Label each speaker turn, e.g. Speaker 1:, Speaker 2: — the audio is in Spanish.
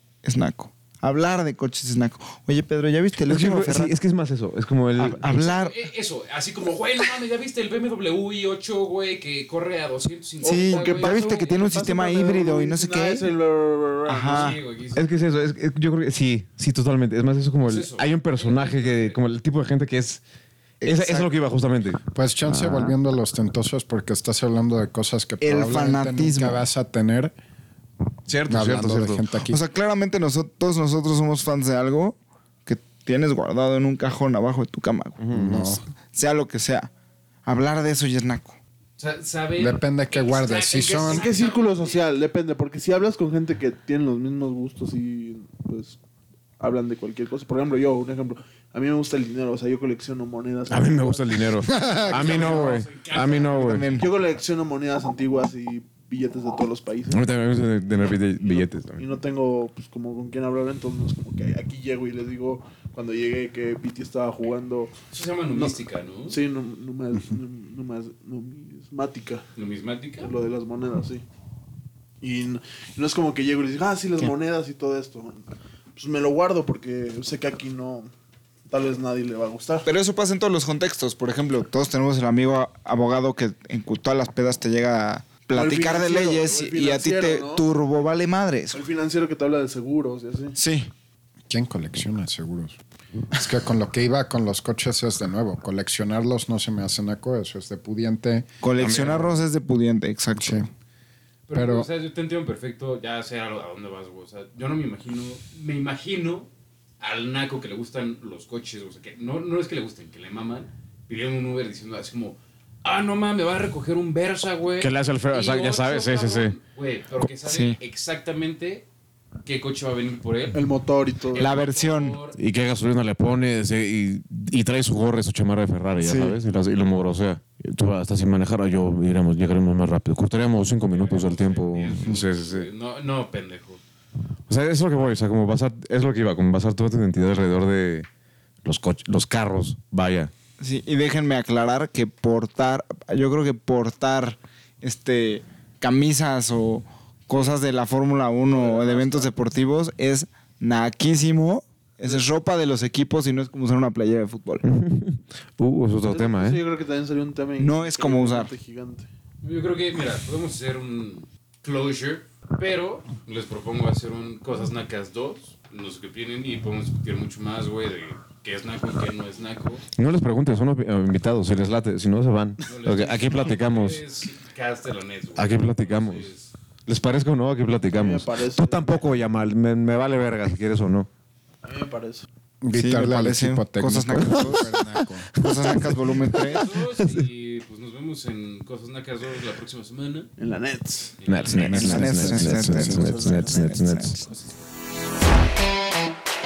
Speaker 1: es naco. Hablar de coches es naco. Oye, Pedro, ¿ya viste el
Speaker 2: Es que,
Speaker 1: último
Speaker 2: güey, sí,
Speaker 1: Ferrari?
Speaker 2: es que es más eso. Es como el.
Speaker 1: Hab- Hablar...
Speaker 3: Eh, Eso, así como, güey, no mames, ya viste el BMW i8, güey, que corre a 250.
Speaker 1: Sí, que
Speaker 3: güey?
Speaker 1: ya viste que tiene un sistema híbrido y no sé qué.
Speaker 4: Es el bla, bla, bla, bla.
Speaker 1: Ajá.
Speaker 3: Sí, güey,
Speaker 2: Es que es eso, es- es- yo creo que sí, sí, totalmente. Es más, eso como
Speaker 3: Es
Speaker 2: el,
Speaker 3: eso.
Speaker 2: hay un personaje que, como el tipo de gente que es, esa- eso es
Speaker 1: Exacto.
Speaker 2: lo que iba justamente.
Speaker 5: Pues
Speaker 2: Ah.
Speaker 5: chance volviendo a los tentosos porque estás hablando de cosas que
Speaker 1: El
Speaker 5: probablemente
Speaker 1: fanatismo.
Speaker 5: nunca vas a tener
Speaker 2: Cierto,
Speaker 5: hablando
Speaker 2: cierto,
Speaker 5: de
Speaker 2: cierto.
Speaker 5: gente aquí.
Speaker 1: O sea, claramente nosotros, todos nosotros somos fans de algo que tienes guardado en un cajón abajo de tu cama. güey. No sé, Sea lo que sea. Hablar de eso ya es naco.
Speaker 3: Sa- saber-
Speaker 5: Depende qué guardes. Si
Speaker 3: Exacto,
Speaker 5: son-
Speaker 4: ¿En qué círculo social? Depende, porque si hablas con gente que tiene los mismos gustos y pues hablan de cualquier cosa. Por ejemplo, yo, un ejemplo, a mí me gusta el dinero, o sea, yo colecciono monedas.
Speaker 2: A mí me gusta el dinero. A mí no, güey. A mí no, güey. A mí
Speaker 4: Yo colecciono monedas antiguas y billetes de todos los países.
Speaker 2: también me gusta tener bille-
Speaker 4: Y no-
Speaker 2: Mm, billetes
Speaker 4: Y
Speaker 2: también.
Speaker 4: no tengo pues como con quién hablar, entonces como que aquí llego y les digo cuando llegué que Pity estaba jugando.
Speaker 3: Eso se llama numismática, ¿no?
Speaker 4: Sí, num- numas- num- numas- numismática.
Speaker 3: Numismática.
Speaker 4: Lo de las monedas, sí. Y no, no es como que llego y les digo, ah, sí, las monedas y todo esto. Pues me lo guardo porque sé que aquí no. Tal vez nadie le va a gustar.
Speaker 1: Pero eso pasa en todos los contextos. Por ejemplo, todos tenemos el amigo a- abogado que en cu- todas las pedas te llega a platicar de
Speaker 4: financiero,
Speaker 1: leyes
Speaker 4: o el
Speaker 1: y a ti te
Speaker 4: financiero, ¿no?
Speaker 1: turbo vale madres.
Speaker 4: El financiero que te habla de seguros y así.
Speaker 1: Sí.
Speaker 5: ¿Quién colecciona seguros? Es que con lo que iba con los coches es de nuevo. Coleccionarlos no se me hace naco, eso es de pudiente.
Speaker 1: Coleccionar rosas de pudiente, exacto.
Speaker 5: Sí.
Speaker 3: Pero,
Speaker 5: Pero-
Speaker 3: o sea, yo te entiendo perfecto, ya sé a, lo- a dónde vas, güey. O sea, yo no me imagino, me imagino al naco que le gustan los coches, o sea, que no, no es que le gusten, que le maman, pidiendo un Uber diciendo así como, ah, no mames, me va a recoger un Versa, güey.
Speaker 2: Que le hace el feo,
Speaker 3: Y
Speaker 2: o sea, ya
Speaker 3: ocho,
Speaker 2: sabes, sí, sí,
Speaker 3: cabrón,
Speaker 2: sí.
Speaker 3: Güey, pero que sabe
Speaker 1: Sí.
Speaker 3: exactamente qué coche va a venir por él.
Speaker 4: El motor y todo.
Speaker 1: La versión.
Speaker 2: Y qué gasolina le pones eh, y, y trae su gorra y su chamarra de Ferrari, ya
Speaker 1: Sí.
Speaker 2: sabes, y, las- y lo mugrosea. Y Tú hasta sin manejar, yo iremos, llegaremos más rápido. Cortaríamos cinco minutos del tiempo. Sí, sí, sí.
Speaker 3: No, no, pendejo.
Speaker 2: O sea, es lo que voy, o sea, como basar, es lo que iba, como basar toda tu identidad alrededor de los coches, los carros, vaya.
Speaker 1: Sí, y déjenme aclarar que portar, yo creo que portar este camisas o cosas de la Fórmula 1 o de eventos deportivos es naquísimo. Esa es ropa de los equipos y no es como usar una playera de fútbol.
Speaker 2: Uh, es otro tema,
Speaker 4: Sí,
Speaker 2: ¿eh?
Speaker 4: yo creo que también sería un tema.
Speaker 1: No es como usar.
Speaker 4: Gigante.
Speaker 3: Yo creo que, mira, podemos hacer un closure, pero les propongo hacer un Cosas Nacas 2, los que vienen y podemos discutir mucho más, güey, de qué es naco y qué no es naco.
Speaker 2: No les preguntes, son opi- eh, invitados, se les late, si no se van. Ok, aquí platicamos.
Speaker 3: Es Castellanet, güey.
Speaker 2: Aquí platicamos.
Speaker 3: Entonces,
Speaker 2: ¿Les parezca o no? Aquí platicamos.
Speaker 4: Me parece.
Speaker 2: Tú tampoco, Yamal. Me, me vale verga si quieres o no.
Speaker 4: A mí me parece.
Speaker 5: Gritarle al
Speaker 1: parece.
Speaker 5: equipo técnico.
Speaker 1: Cosas nacas.
Speaker 5: Súper naco.
Speaker 1: Cosas sacas volumen 3.
Speaker 3: dos, y pues nos vemos en Cosas Nacas 2 la próxima semana.
Speaker 4: En la Nets.
Speaker 2: Nets, nets, nets, nets, nets, nets, nets, nets, nets,